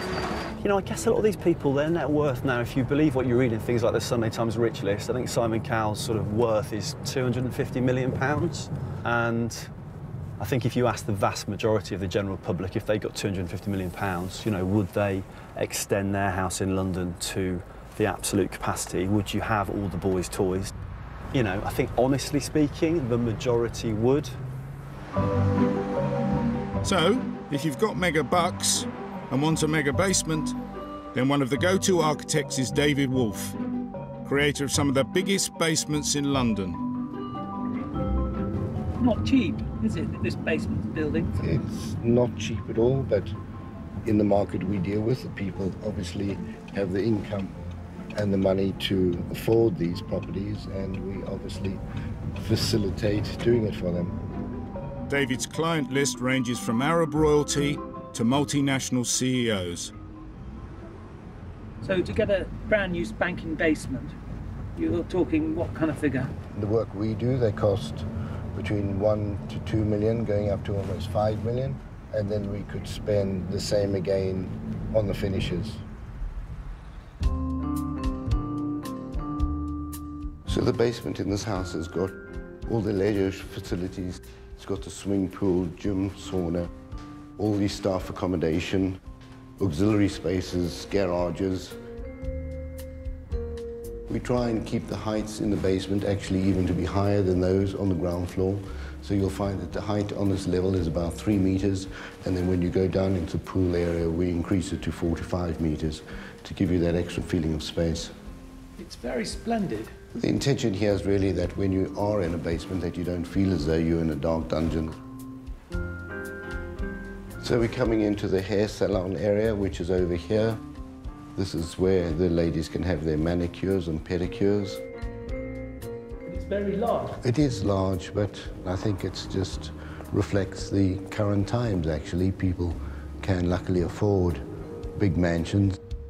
You know, I guess a lot of these people, their net worth now, if you believe what you read in things like the Sunday Times Rich List, I think Simon Cowell's sort of worth is 250 million pounds. And I think if you ask the vast majority of the general public if they got 250 million pounds, you know, would they extend their house in London to the absolute capacity? Would you have all the boys' toys? You know, I think honestly speaking, the majority would. So, if you've got mega bucks and want a mega basement, then one of the go-to architects is David Wolfe, creator of some of the biggest basements in London. Not cheap, is it, this basement building? It's not cheap at all, but in the market we deal with, the people obviously have the income and the money to afford these properties, and we obviously facilitate doing it for them. David's client list ranges from Arab royalty to multinational CEOs. So to get a brand new spanking basement, you're talking what kind of figure? The work we do, they cost between one to two million, going up to almost five million, and then we could spend the same again on the finishes. So the basement in this house has got all the leisure facilities. It's got a swimming pool, gym, sauna, all the staff accommodation, auxiliary spaces, garages. We try and keep the heights in the basement actually even to be higher than those on the ground floor. So you'll find that the height on this level is about three meters, and then when you go down into the pool area, we increase it to 45 meters to give you that extra feeling of space. It's very splendid. The intention here is really that when you are in a basement that you don't feel as though you're in a dark dungeon. So we're coming into the hair salon area, which is over here. This is where the ladies can have their manicures and pedicures. It's very large. It is large, but I think it just reflects the current times, actually. People can luckily afford big mansions.